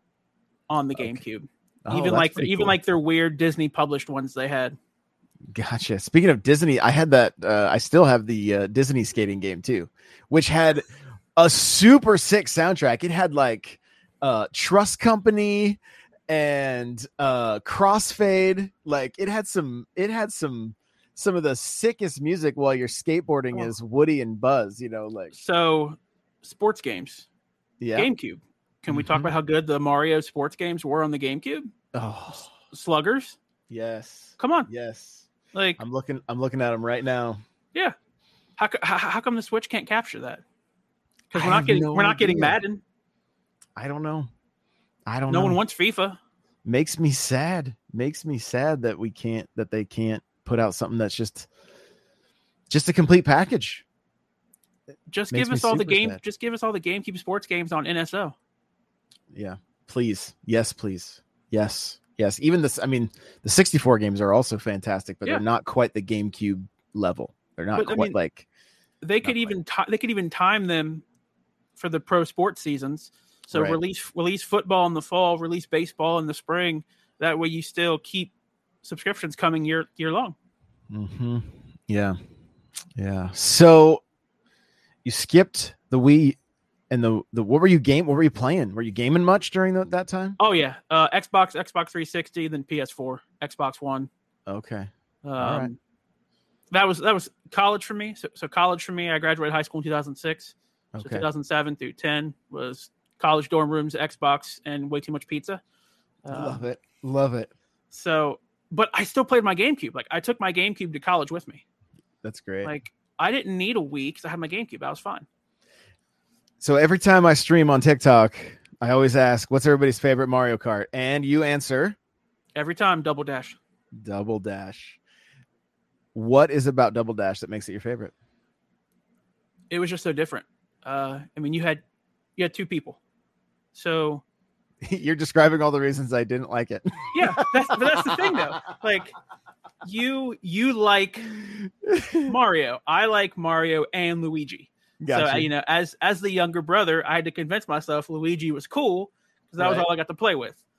on the Okay. GameCube. Oh, even like even cool. like their weird Disney published ones they had. Gotcha. Speaking of Disney, I had that. Uh, I still have the uh, Disney skating game too, which had a super sick soundtrack. It had like uh, Trust Company and uh, Crossfade. Like it had some. It had some. Some of the sickest music while you're skateboarding Oh. is Woody and Buzz. You know, like So, sports games, yeah. GameCube. Can we talk Mhm. about how good the Mario sports games were on the GameCube? Oh Sluggers, yes, come on! yes. Like, I'm looking. I'm looking at them right now. Yeah how, how how come the Switch can't capture that? Because we're not getting we're not getting. Madden. I don't know. I don't No know. one wants FIFA. Makes me sad makes me sad that we can't that they can't put out something that's just just a complete package Just Makes give us all the game. sad. Just give us all the GameCube sports games on NSO. yeah please yes please yes yes even this i mean the 64 games are also fantastic but Yeah. they're not quite the gamecube level they're not But, I quite mean, like They could even ti they could even time them for the pro sports seasons. So Right. release release football in the fall, release baseball in the spring. That way, you still keep subscriptions coming year year long. hmm yeah yeah so you skipped the wii and the the what were you game what were you playing were you gaming much during the, that time Oh yeah, uh, Xbox, Xbox 360, then PS4, Xbox One. okay Um, right. That was that was college for me. So, so college for me, I graduated high school in 2006. So okay 2007 through 10 was college dorm rooms, Xbox, and way too much pizza. Uh, love it love it So, but I still played my GameCube. Like I took my GameCube to college with me. that's great Like I didn't need a Wii because I had my GameCube. I was fine. So every time I stream on TikTok, I always ask, "What's everybody's favorite Mario Kart?" And you answer Every time, Double Dash. Double Dash. What is about Double Dash that makes it your favorite? It was just so different. Uh, I mean, you had you had two people. So You're describing all the reasons I didn't like it. yeah, that's but that's the thing though. Like you you like Mario. I like Mario and Luigi. Gotcha. So you know, as as the younger brother, I had to convince myself Luigi was cool because that was all I got to play with.